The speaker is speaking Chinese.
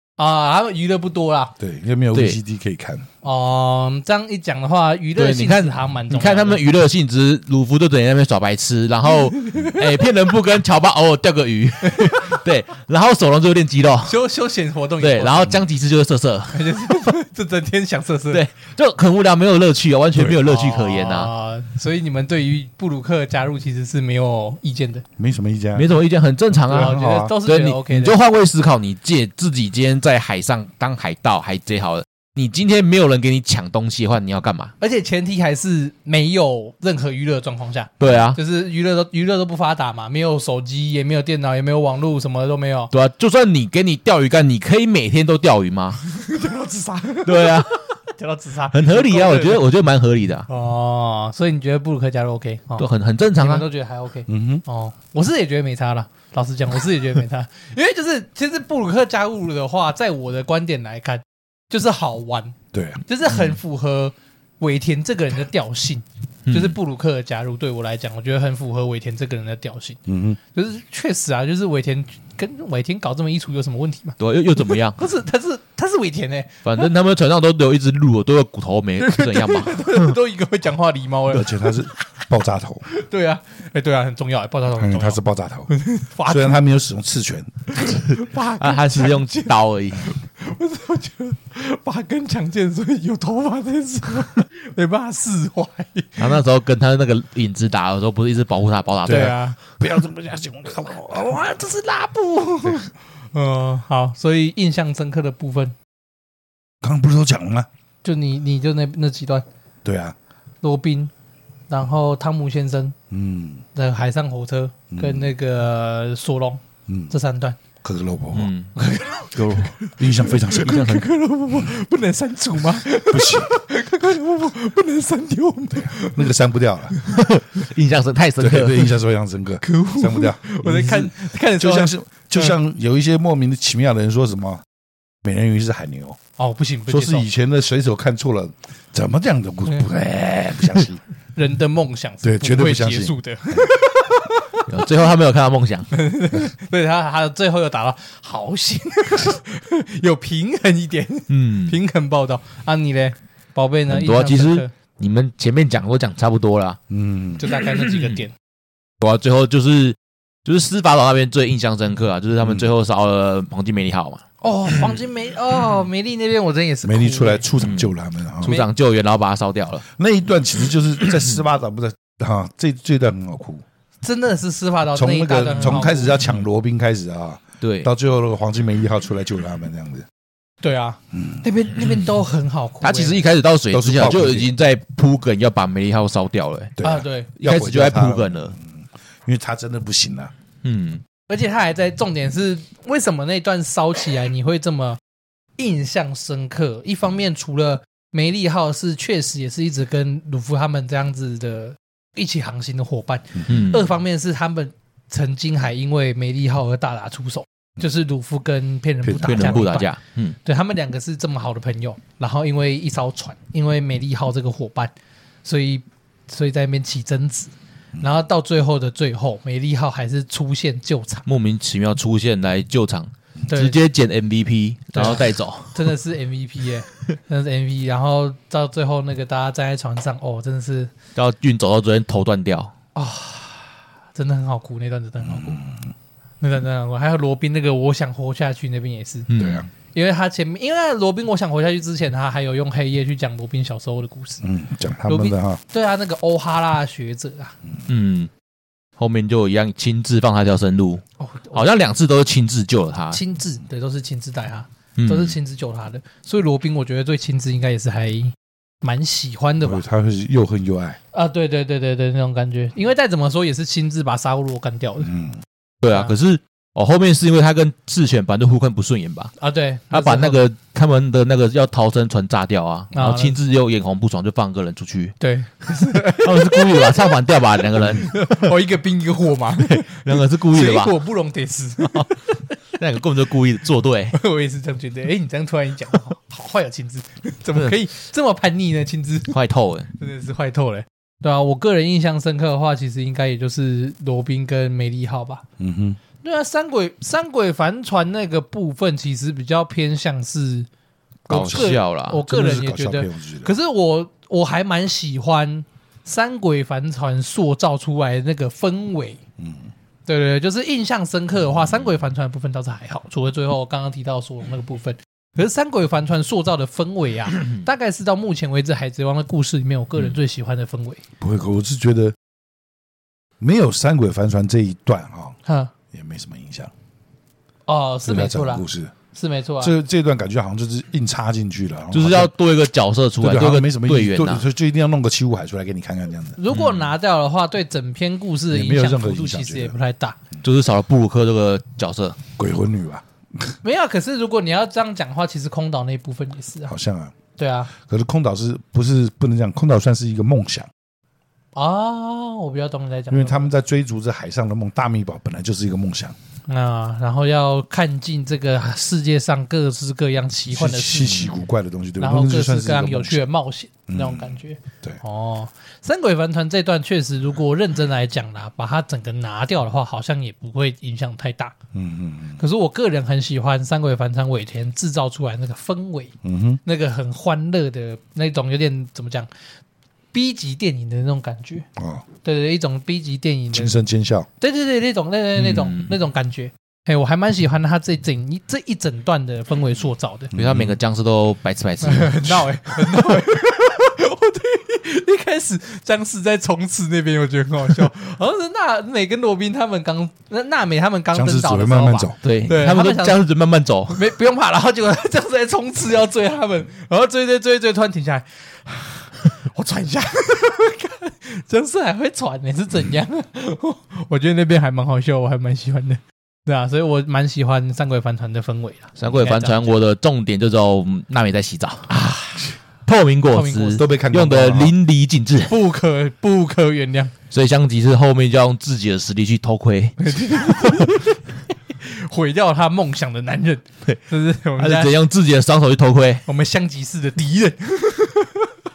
啊，他们娱乐不多啦。对，又没有对 VCD 可以看，哦、这样一讲的话，娱乐对性你看质好像蛮重你要的看他们娱乐性质，鲁夫就等于在那边耍白痴，然 后哎骗人不跟乔巴偶尔钓个鱼， 对，然后索隆就练肌 肉，休休闲活动也对，多然后江吉斯就是色色， 就整天想色色，对，就很无聊，没有乐趣啊，完全没有乐趣可言啊，啊。所以你们对于布鲁克的加入其实是没有意见的，没什么意见啊没。什么意见，很正常对啊我啊觉。很好得啊都是对觉你得 OK 你的。就换位思考，你借自己今天在海上当海盗、海贼好了，你今天没有人给你抢东西的话，你要干嘛？而且前提还是没有任何娱乐的状况下，对啊，就是娱乐都娱乐都不发达嘛，没有手机，也没有电脑，也没有网络，什么都没 有，对啊，就算你给你钓鱼竿，你可以每天都钓鱼吗？讲到自杀， 对啊，讲到自杀，很合 理啊，我觉得我觉得蛮合理的啊、哦，所以你觉得布鲁克加入 OK？哦都很很正常你们啊。都觉得还 OK？嗯哼，哦，我是也觉得没差啦。老实讲，我是也觉得没差，因为就是其实布鲁克加入的话，在我的观点来看，就是好玩，对啊，就是很符合尾田这个人的调性。嗯就是布鲁克的加入对我来讲，我觉得很符合尾田这个人的调性。嗯就是确实啊，就是尾田跟尾田搞这么一出有什么问题吗？对啊，又又怎么样？不是，他是他是尾田哎、反正他们船上都有一只鹿，都有骨头 没，不是一样吗？ 都一个会讲话狸猫 哼，而了。且他是爆炸头，对啊，哎、对啊，很重要、哎爆炸头很嗯，重要。他是爆 炸头，发 虽然他没有使用刺拳，啊 啊，他是用刀而已。我怎么觉得 发根强健，所以有头发这件事 没办法释怀。他那时候跟他那个影子打的时候，不是一直保护他，保打对啊，不要这么下去，我靠！哇，这是拉布。嗯，好，所以印象深刻的部分， 刚刚不是都讲了吗？就你你就那那几段，对啊，罗宾，然后汤姆先生嗯的海上火车跟那个索隆嗯，这三段，可是老婆婆嗯，给我印象非常深刻，可乐不不能删除吗？不行，不不能删掉我们的。那个删 不掉了，啊印象深太深对刻了对，。印象是非常深刻，可恶删不掉。我在看看的时就候像是就像有一些莫名其妙的人说什么。美人鱼是海牛，哦，不行，不说接是受以前的水手看错了，怎么这样的故事？不哎，不相 信。人的梦想是对绝对会不相结信束的。有 最后他没有看到梦想，对他，他最后又打到好险， 有平衡一点，嗯，平衡报道啊，你嘞，宝贝呢？很多啊印象深刻你们前面讲都讲差不多了啊，嗯，就大概那几个点，我、啊、最后就是就是司法岛那边最印象深刻啊，就是他们最后烧了黄金梅里号嘛，哦，黄金梅哦，梅丽那边我真也是嗯美丽出来哭出场救了他们啊！组长救援，然后把它烧掉了。那一段其实就是在斯巴达，不是哈，这这段很好哭。欸真的是司法岛从那一那大段个很好从开始哭要抢罗宾开始啊，对，到最后那个黄金梅一号出来救他们这样子，对啊，那边那边都很好哭欸。他其实一开始到水之前都是就爆谷已经在铺梗要把梅里号烧掉了、欸对啊啊，对，一开始就在要毁铺掉他，梗了。因为他真的不行了。嗯，而且他还在重点是为什么那段烧起来你会这么印象深刻？一方面除了梅利号是确实也是一直跟鲁夫他们这样子的一起航行的伙伴，嗯二方面是他们曾经还因为梅利号而大打出手，就是鲁夫跟骗人部打对，架，人部打，架，嗯，对他们两个是这么好的朋友，然后因为一艘船，因为美丽号这个伙伴，所以所以在那边起争执，然后到最后的最后，美丽号还是出现救场，莫名其妙出现来救场，对嗯直，接捡 MVP，然后带走。真的是 MVP 耶、真的是 MVP。然后到最后那个大家站在船上，哦，真的是然后运走到昨天头断掉，真的很好哭，那段真的很好哭，嗯那段真的很好哭。还有罗宾那个我想活下去那边也是，嗯对啊，，因为他前面因为罗宾我想活下去之前，他还有用黑夜去讲罗宾小时候的故事。嗯，讲他们的哈，对啊，那个欧哈拉学者啊，嗯，后面就一样亲自放他条生路，哦，好像两次都是亲自救了他，亲自对，都是亲自带他，啊嗯都是亲自救他的。所以罗宾，我觉得对亲自应该也是还蛮喜欢的吧？他会是又恨又爱，啊，对对对对对，那种感觉，因为再怎么说也是亲自把沙乌罗干掉的嗯，对啊啊。可是哦，后面是因为他跟智选反正互看不顺眼吧，啊，对，他把那时候个他们的那个要逃生船炸掉啊，然后啊，亲自又眼红不爽，就放个人出去 对，他们是故意的吧？唱反调吧？两个 人，哦，一个兵一个火嘛，两个是故意水的吧？火不容得失， 那两个根本就故意作对，我也是这样觉得。哎，你这样突然一讲，好好坏啊，亲自 怎么 可以这么叛逆呢？亲自坏透了。真的是坏透了。对啊，我个人印象深刻的话，其实应该也就是罗宾跟梅利号吧。嗯哼，对啊，三鬼三鬼帆船那个部分其实比较偏向是搞笑啦我个人真也的是觉搞得笑片，，我就觉得可是我我还蛮喜欢三鬼帆船塑造出来的那个氛围。嗯，对对对，就是印象深刻的嗯话，三鬼帆船的部分倒是还好，除了最后刚刚提到索隆那个部分。可是三鬼帆船塑造的氛围 啊，大概是到目前为止《海贼王》的故事里面，我个嗯人最喜欢的氛围。不会，我是觉得没有三鬼帆船这一段哈，哈，也没什么影响，哦，是对他没错讲的啦故，事，是没错啊。这这段感觉好像就是硬插进去了，就是要多一个角色出对来，对，多一好像个没什么队意义员啊对呐、就就一定要弄个七五海出来给你看看这样子。如果拿掉的话，对整篇故事的嗯也没影有响任何幅影度响其实觉也得不太大。就是少了布鲁克这个角色。鬼魂女吧，没有，可是如果你要这样讲的话，其实空岛那一部分也是啊好。像啊。对啊，可是空岛是不是不能讲？空岛算是一个梦想，啊，我比较懂你在讲什因么，为他们在追逐着海上的梦。大密宝本来就是一个梦想，啊，然后要看尽这个世界上各式各样奇幻的稀事奇情，古怪的东西，对吧？然后那各就算式是各一样个梦有想嗯趣的冒险那种感觉。对哦，三鬼帆船这段确实，如果认真来讲啦，把它整个拿掉的话，好像也不会影响太大。嗯嗯嗯可是我个人很喜欢三鬼帆船尾田制造出来那个氛围，嗯哼，那个很欢乐的那种，有点怎么讲，B 级电影的那种感觉，哦，对对，一种 B 级电影的惊声尖笑，嗯对对对，那种那那那种、嗯那种感觉。哎，我还蛮喜欢他这整一这一整段的氛围塑 造的，因为嗯他每个僵尸都白痴白痴。很闹欸哎、 很闹哎、我对一开始僵尸在冲刺那边，我觉得很好笑，好像是娜美跟罗宾他们刚那娜美他们刚僵尸登只岛会的时候慢吧，慢走，对，对他们他说们想僵尸只慢慢走，没不用怕，然后结果 僵尸在冲刺要追他们，然后追追追追，突然停下来， 我喘一下， 僵尸还会喘呢、是怎样？ 我觉得那边还蛮好笑，我还蛮喜欢的。对啊，所以我蛮喜欢三鬼帆船的氛围啦。三鬼帆船，我的重点就只有嗯娜美在洗澡啊，透明透果明果汁汁都被看到用的了啊淋漓尽致，不可不可原谅。所以香吉是后面就要用自己的实力去偷 窥，毁掉他梦想的男人，对，这是我他是们家直接用自己的双手去偷窥。我们香吉士的敌人。